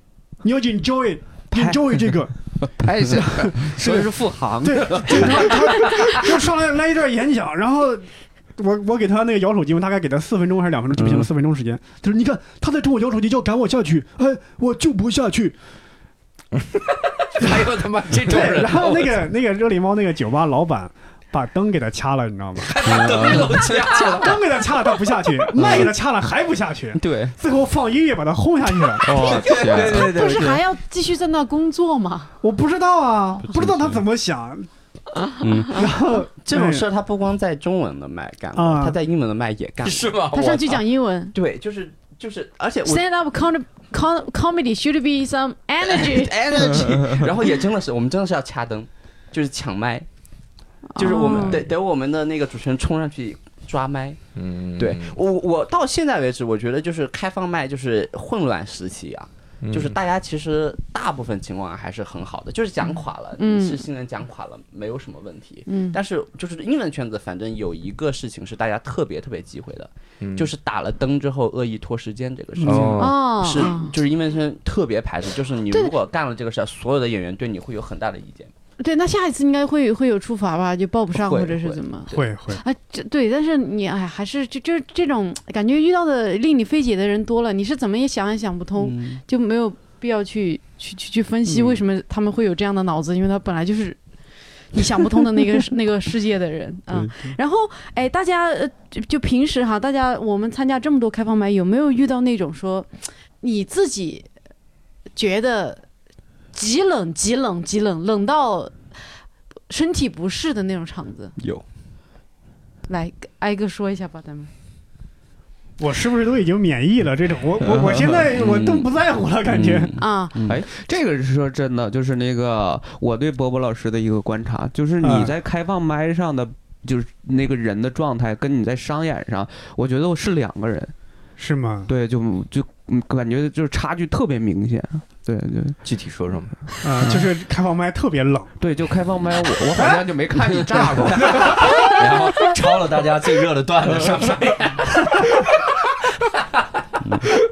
你要 enjoy enjoy 这个，拍一下，说的是复航对，经常他就上来来一段演讲，然后我我给他那个摇手机，我大概给他四分钟还是两分钟，就不行了，四分钟时间。他说：“你看他在冲我摇手机，要赶我下去，哎，我就不下去。还有他妈这”种对，人，然后那个那个热力猫那个酒吧老板。把灯给他掐了，你知道吗？等楼掐 了，灯给他掐了，他不下去；麦给他掐了，还不下去。对，最后放音乐把他轰下去了。 哦天，对 不是还要继续在那工作吗？我不知道啊，不知道他怎么想。嗯，然 后这种事儿他不光在中文的麦干过，啊他在英文的麦也干过。是吗？他上去讲英文对，就是就是，而且我，stand up com com comedy should be some energy。 energy，然后也真的是，我们真的是要掐灯，就是抢麦，就是我们哦得得我们的那个主持人冲上去抓麦。嗯，对我我到现在为止，我觉得就是开放麦就是混乱时期啊，嗯就是大家其实大部分情况还是很好的，就是讲垮了，嗯是新人讲垮了，没有什么问题。嗯，但是就是英文圈子，反正有一个事情是大家特别特别忌讳的，嗯就是打了灯之后恶意拖时间这个事情。哦，哦，是，就是因为是特别排斥，就是你对如果干了这个事儿，所有的演员对你会有很大的意见。对，那下一次应该会会有处罚吧？就报不上会或者是会怎么？哎会会，啊，这对，但是你哎，还是就就是这种感觉，遇到的令你费解的人多了，你是怎么也想也想不通，嗯，就没有必要去去去去分析为什么他们会有这样的脑子，因为他本来就是你想不通的那个那个世 界的人啊。然后哎，大家呃就就平时哈，大家我们参加这么多开放麦，有没有遇到那种说你自己觉得极冷、极冷、极冷，冷到身体不适的那种场子？有。来挨个说一下吧，咱们。我是不是都已经免疫了？这种我我我现在我都不在乎了，感觉。啊，哎，这个是说真的，就是那个我对波波老师的一个观察，就是你嗯在开放麦上的，就是那个人的状态，跟你在商演上，我觉得是两个人， 是吗？对，就就嗯感觉就是差距特别明显，对对具体说说嘛。啊、就是开放麦特别冷，对，就开放麦我我好像就没看你炸 过，然后抄了大家最热的段 子，是不是？